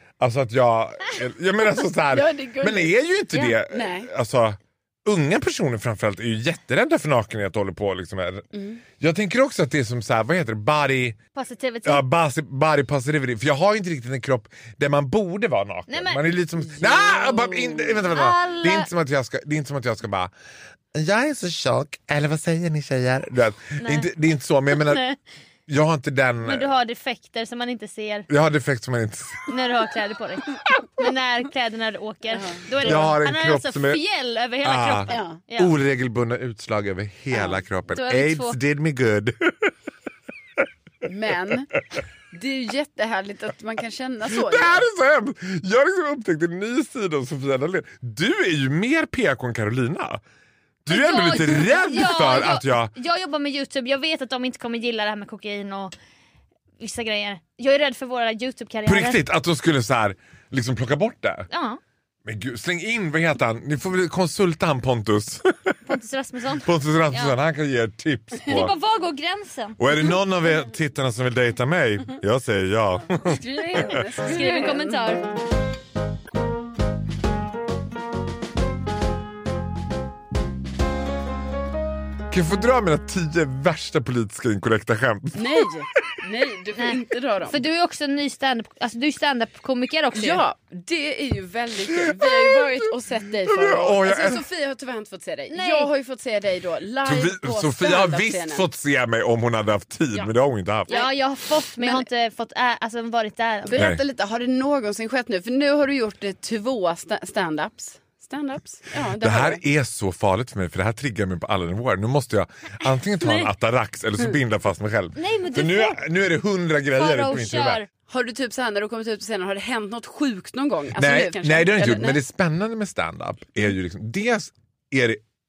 Alltså att jag, jag menar så, så här, Ja, det är gulligt. men är ju inte Ja, det, nej. alltså unga personer framförallt är ju jätterädda för nakenhet och håller på liksom här. Mm. Jag tänker också att det är som så här, vad heter det, body, Positivitet. ja, body, body positivity. För jag har ju inte riktigt en kropp där man borde vara naken. Nej, men- Man är lite som, nej, bara, in, vänta, vänta, vänta. Alla- Det är inte som att jag ska, det är inte som att jag ska bara jag är så tjock, eller vad säger ni tjejer? Du vet, det, är inte, det är inte så, men jag menar, Nej. jag har inte den... Men du har defekter som man inte ser Jag har defekt som man inte... när du har kläder på dig. Men när kläderna åker. Då är det Jag har en han har kropp alltså som är- fjäll över hela Ah. kroppen. Ja. Ja. Oregelbundna utslag över hela kroppen. då är vi Aids två. did me good. Men det är ju jättehärligt att man kan känna så. det här är så hemskt! Jag har liksom upptäckt en ny sida av Sofia Dalén. Du är ju mer PK än Carolina. Du är ändå lite rädd för att jag... Jag jobbar med Youtube, jag vet att de inte kommer gilla det här med kokain och vissa grejer. Jag är rädd för våra På Youtube-karriärer. riktigt, att de skulle så här, liksom plocka bort det. Ja, Men gud, släng in, vad heter han? Ni får väl konsulta han Pontus. Pontus Rasmusson. Pontus Rasmusson, han kan ge er tips Det är bara, på. var går gränsen? Mm-hmm. Och är det någon av er tittarna som vill dejta mig? Jag säger ja. Skriv in, Skriv en kommentar. Kan jag få dra mina tio värsta politiska inkorrekta skämt? Nej, nej du får inte dra dem. För du är också en ny stand-up, alltså du är stand-up-komiker också ju. Ja, det är ju väldigt kul. Vi har ju varit och sett dig förra Åh, jag året. äl- Alltså, Sofia har tyvärr inte fått se dig. Nej. Jag har ju fått se dig då live på Sofi- Sofia har visst standup-scenen. fått se mig om hon hade haft tid, men det har hon inte haft. Ja, jag har fått men jag har inte fått ä- alltså, varit där. än. Berätta Nej. lite, har det någonsin skett nu? För nu har du gjort eh, två sta- standups. Standups? Ja, Det har här du. är så farligt för mig, för det här triggar mig på alla nivåer. Nu måste jag antingen ta en atarax eller så binda fast mig själv. Mm. Nej, men för du nu, får- nu är det hundra Fara grejer på och mitt kör. huvud. Har du typ så här när du kommit ut på scenen, har det hänt något sjukt någon gång? Alltså nej, nu kanske? nej, det har jag inte Eller- gjort. Men det spännande med stand-up är ju liksom, dels är det,